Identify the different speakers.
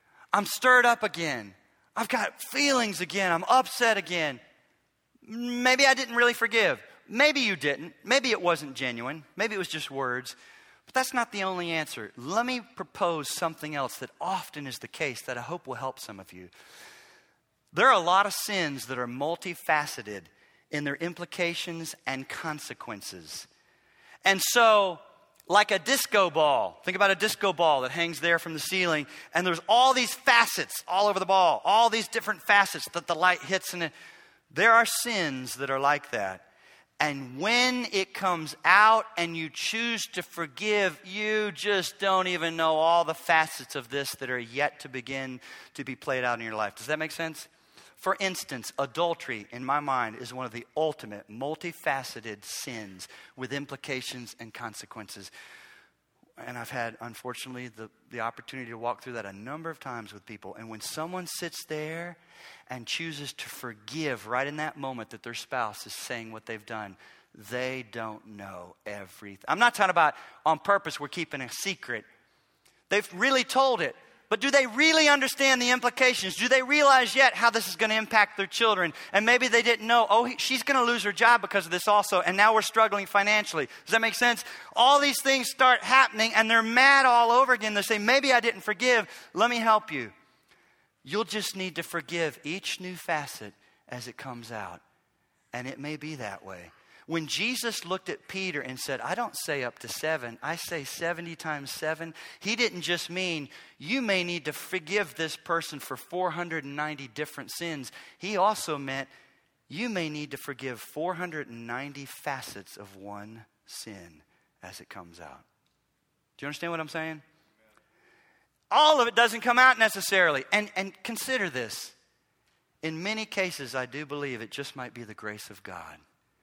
Speaker 1: I'm stirred up again. I've got feelings again. I'm upset again. Maybe I didn't really forgive. Maybe you didn't. Maybe it wasn't genuine. Maybe it was just words. But that's not the only answer. Let me propose something else that often is the case that I hope will help some of you. There are a lot of sins that are multifaceted in their implications and consequences. And so like a disco ball. Think about a disco ball that hangs there from the ceiling, and there's all these facets all over the ball, all these different facets that the light hits in it. There are sins that are like that. And when it comes out and you choose to forgive, you just don't even know all the facets of this that are yet to begin to be played out in your life. Does that make sense? For instance, adultery, in my mind, is one of the ultimate, multifaceted sins with implications and consequences. And I've had, unfortunately, the, the opportunity to walk through that a number of times with people. And when someone sits there and chooses to forgive right in that moment that their spouse is saying what they've done, they don't know everything. I'm not talking about on purpose, we're keeping a secret. They've really told it. But do they really understand the implications? Do they realize yet how this is going to impact their children? And maybe they didn't know, oh, she's going to lose her job because of this also, and now we're struggling financially. Does that make sense? All these things start happening, and they're mad all over again. They say, maybe I didn't forgive. Let me help you. You'll just need to forgive each new facet as it comes out. And it may be that way. When Jesus looked at Peter and said, I don't say up to seven, I say 70 times seven, he didn't just mean you may need to forgive this person for 490 different sins. He also meant you may need to forgive 490 facets of one sin as it comes out. Do you understand what I'm saying? All of it doesn't come out necessarily. And, and consider this. In many cases, I do believe it just might be the grace of God